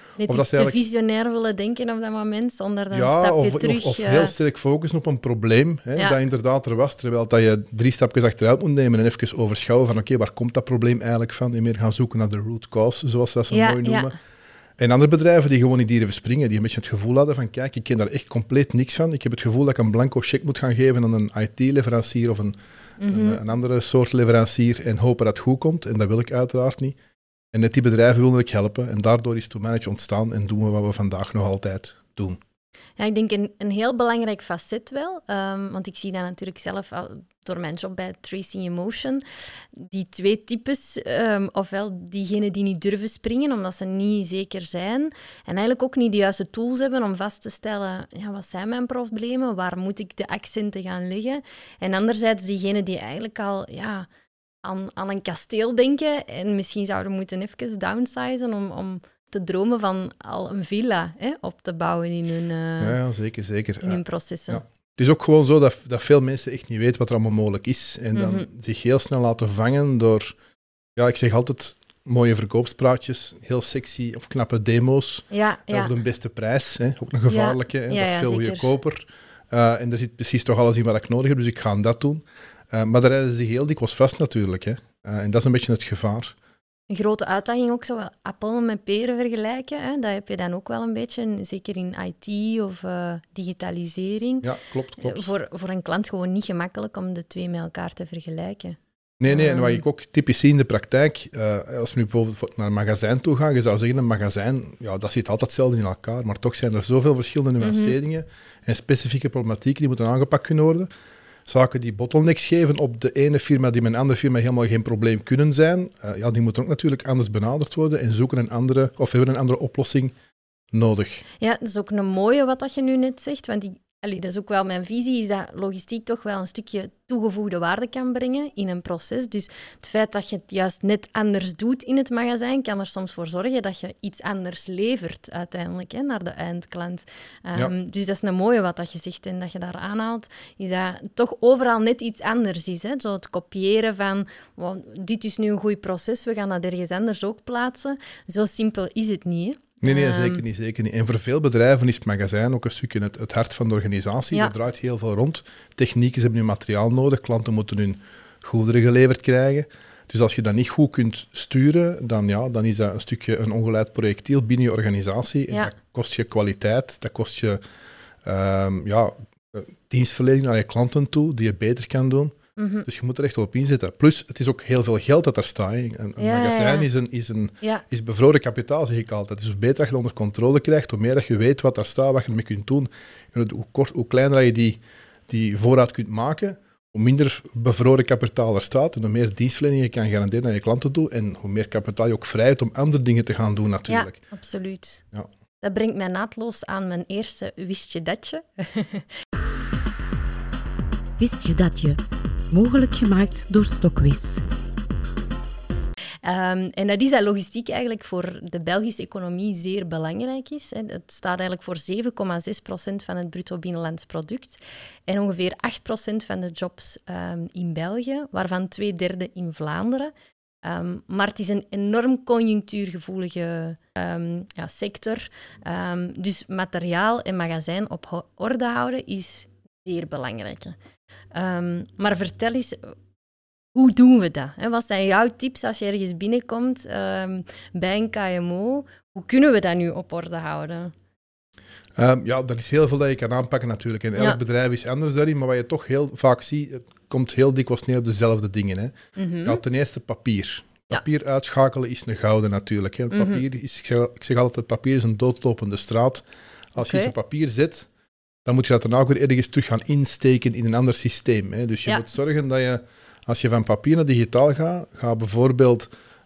Net of dat ze eigenlijk... visionair willen denken op dat moment, zonder dan ja, een stapje of, terug... Of, of ja. heel sterk focussen op een probleem hè, Ja. dat inderdaad er was, terwijl dat je drie stapjes achteruit moet nemen en even overschouwen van oké, waar komt dat probleem eigenlijk van? En meer gaan zoeken naar de root cause, zoals ze dat zo Ja, mooi noemen. En andere bedrijven die gewoon niet durven springen, die een beetje het gevoel hadden van kijk, ik ken daar echt compleet niks van. Ik heb het gevoel dat ik een blanco check moet gaan geven aan een IT-leverancier of een, Mhm. een, een andere soort leverancier en hopen dat het goed komt. En dat wil ik uiteraard niet. En net die bedrijven wilde ik helpen. En daardoor is To Manage ontstaan en doen we wat we vandaag nog altijd doen. Ja, ik denk een, een heel belangrijk facet wel, um, want ik zie dat natuurlijk zelf al door mijn job bij Tracing Emotion. Die twee types, um, ofwel diegenen die niet durven springen omdat ze niet zeker zijn en eigenlijk ook niet de juiste tools hebben om vast te stellen, ja, wat zijn mijn problemen, waar moet ik de accenten gaan leggen? En anderzijds diegenen die eigenlijk al ja, aan, aan een kasteel denken en misschien zouden moeten even downsizen om... om te dromen van al een villa hè, op te bouwen in hun, uh, Ja, ja, zeker, zeker. in hun processen. Ja. Het is ook gewoon zo dat, dat veel mensen echt niet weten wat er allemaal mogelijk is. En dan Mhm. zich heel snel laten vangen door, ja, ik zeg altijd mooie verkoopspraatjes, heel sexy of knappe demo's. Ja, ja. Of de beste prijs, hè, ook een gevaarlijke. hè, dat is veel goedkoper. Uh, en er zit precies toch alles in wat ik nodig heb, dus ik ga dat doen. Uh, maar daar rijden ze zich heel dikwijls vast natuurlijk. Hè. En dat is een beetje het gevaar. Een grote uitdaging ook zo wel appelen met peren vergelijken. Hè? Dat heb je dan ook wel een beetje, zeker in IT of uh, digitalisering. Ja, klopt, klopt. Voor, voor een klant gewoon niet gemakkelijk om de twee met elkaar te vergelijken. Nee, nee, en Ehm. wat ik ook typisch zie in de praktijk, uh, als we nu bijvoorbeeld naar een magazijn toe gaan, je zou zeggen, een magazijn, ja, dat zit altijd hetzelfde in elkaar, maar toch zijn er zoveel verschillende Mhm. nuanceringen en specifieke problematieken die moeten aangepakt kunnen worden. Zaken die bottlenecks geven op de ene firma die met andere firma helemaal geen probleem kunnen zijn, uh, ja, die moeten ook natuurlijk anders benaderd worden en zoeken een andere, of hebben een andere oplossing nodig. Ja, dat is ook een mooie wat dat je nu net zegt, want ik, allee, dat is ook wel mijn visie, is dat logistiek toch wel een stukje toegevoegde waarde kan brengen in een proces. Dus het feit dat je het juist net anders doet in het magazijn, kan er soms voor zorgen dat je iets anders levert uiteindelijk hè, naar de eindklant. Um, Ja. Dus dat is een mooie wat dat je zegt en dat je daar aanhaalt, is dat toch overal net iets anders is. Hè? Zo het kopiëren van, wow, dit is nu een goed proces, we gaan dat ergens anders ook plaatsen. Zo simpel is het niet. Hè? Nee, nee, Ehm, zeker niet, zeker niet. En voor veel bedrijven is het magazijn ook een stukje het, het hart van de organisatie. Ja. Er draait heel veel rond. Technieken hebben nu materiaal nodig, klanten moeten hun goederen geleverd krijgen. Dus als je dat niet goed kunt sturen, dan, ja, dan is dat een stukje een ongeleid projectiel binnen je organisatie. En dat kost je kwaliteit, dat kost je um, ja, dienstverlening naar je klanten toe, die je beter kan doen. Mhm. Dus je moet er echt op inzetten. Plus, het is ook heel veel geld dat er staat. Een, een magazijn is, een, is, een, is bevroren kapitaal, zeg ik altijd. Dus hoe beter dat je onder controle krijgt, hoe meer dat je weet wat daar staat, wat je ermee kunt doen. En hoe, kort, hoe kleiner je die, die voorraad kunt maken, hoe minder bevroren kapitaal er staat en hoe meer dienstverlening je kan garanderen aan je klanten toe en hoe meer kapitaal je ook vrijt om andere dingen te gaan doen natuurlijk. Ja, absoluut. Ja. Dat brengt mij naadloos aan mijn eerste wist je datje. wist je dat je? Mogelijk gemaakt door Stockwis. Um, en dat is dat logistiek eigenlijk voor de Belgische economie zeer belangrijk is. Het staat eigenlijk voor 7,6% van het bruto binnenlands product en ongeveer 8% van de jobs um, in België, waarvan twee derde in Vlaanderen. Um, maar het is een enorm conjunctuurgevoelige ja, sector. dus materiaal en magazijn op orde houden is zeer belangrijk. Um, maar vertel eens, hoe doen we dat? Wat zijn jouw tips als je ergens binnenkomt um, bij een KMO? Hoe kunnen we dat nu op orde houden? Um, ja, dat is heel veel dat je kan aanpakken natuurlijk. En elk bedrijf is anders daarin, maar wat je toch heel vaak ziet, het komt heel dikwijls neer op dezelfde dingen. Hè. Mm -hmm. ten eerste papier. Papier uitschakelen is een gouden natuurlijk. Hè. Mhm. Papier is, ik zeg altijd, papier is een doodlopende straat. Als je je papier zet, dan moet je dat daarna ook weer ergens terug gaan insteken in een ander systeem. Hè. Dus je moet zorgen dat je, als je van papier naar digitaal gaat, ga bijvoorbeeld